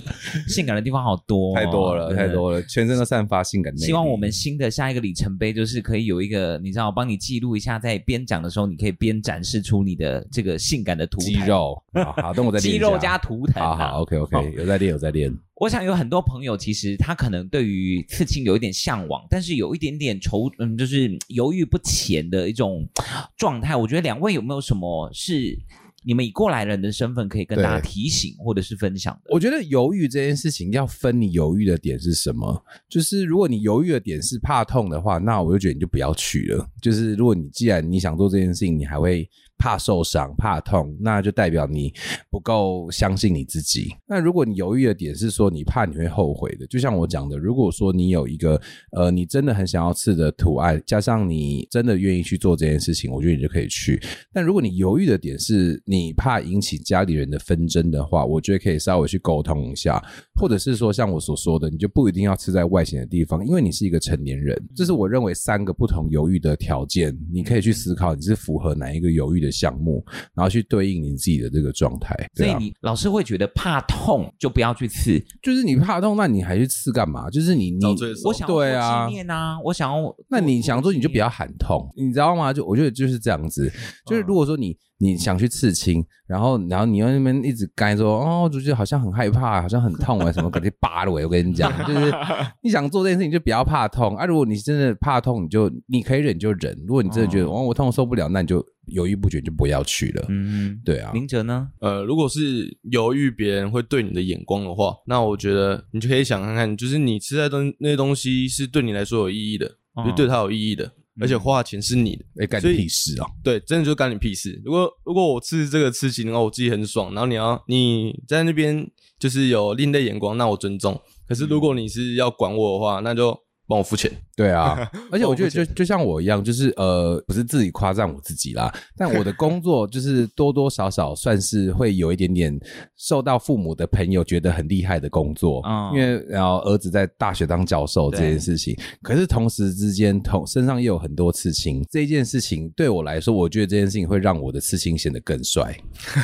性感的地方好多哦、太多了，对太。多了，全身都散发性感魅力。希望我们新的下一个里程碑就是可以有一个，你知道，帮你记录一下，在边讲的时候，你可以边展示出你的这个性感的图腾肌、肉，好，好等我再练 肌一下肉加图腾、好啊。好，OK 好 OK，有在练，有在练。我想有很多朋友，其实他可能对于刺青有一点向往，但是有一点点愁，嗯，就是犹豫不前的一种状态。我觉得两位有没有什么是你们以过来人的身份可以跟对大家提醒或者是分享的？我觉得犹豫这件事情要分你犹豫的点是什么。就是如果你犹豫的点是怕痛的话，那我就觉得你就不要去了。就是如果你既然你想做这件事情，你还会怕受伤、怕痛，那就代表你不够相信你自己。那如果你犹豫的点是说你怕你会后悔的，就像我讲的，如果说你有一个呃你真的很想要刺的图案，加上你真的愿意去做这件事情，我觉得你就可以去。但如果你犹豫的点是你怕引起家里人的纷争的话，我觉得可以稍微去沟通一下，或者是说像我所说的，你就不一定要吃在外显的地方，因为你是一个成年嗯人。这是我认为三个不同犹豫的条件，你可以去思考你是符合哪一个犹豫的项目，然后去对应你自己的这个状态。所对以啊，你老师会觉得怕痛就不要去刺。就是你怕痛，那你还去吃干嘛？就是你你找罪受我想要做对啊纪念啊，我想要做。那你想做，你就不要。要喊痛，你知道吗？就我觉得就是这样子，就是如果说你你想去刺青，然后然后你又在那边一直干说哦，就觉得好像很害怕，好像很痛啊什么， 感觉扒了我。我跟你讲，就是你想做这件事情就不要怕痛啊。如果你真的怕痛，你就你可以忍就忍。如果你真的觉得哦我痛受不了，那你就犹豫不决就不要去了。嗯，对啊，明哲呢？呃，如果是犹豫别人会对你的眼光的话，那我觉得你就可以想看看，就是你吃的东那些东西是对你来说有意义的，哦就对他有意义的，而且花的钱是你的，哎，干所以屁事啊！对，真的就干你屁事。如果如果我吃这个刺青，然后我自己很爽，然后你要你在那边就是有另类眼光，那我尊重。可是如嗯果你是要管我的话，那就帮我付钱。对啊，而且我觉得就我不就像我一样，就是呃，不是自己夸赞我自己啦，但我的工作就是多多少少算是会有一点点受到父母的朋友觉得很厉害的工作，嗯因为然后儿子在大学当教授这件事情，可是同时之间同身上也有很多刺青，这件事情对我来说，我觉得这件事情会让我的刺青显得更帅，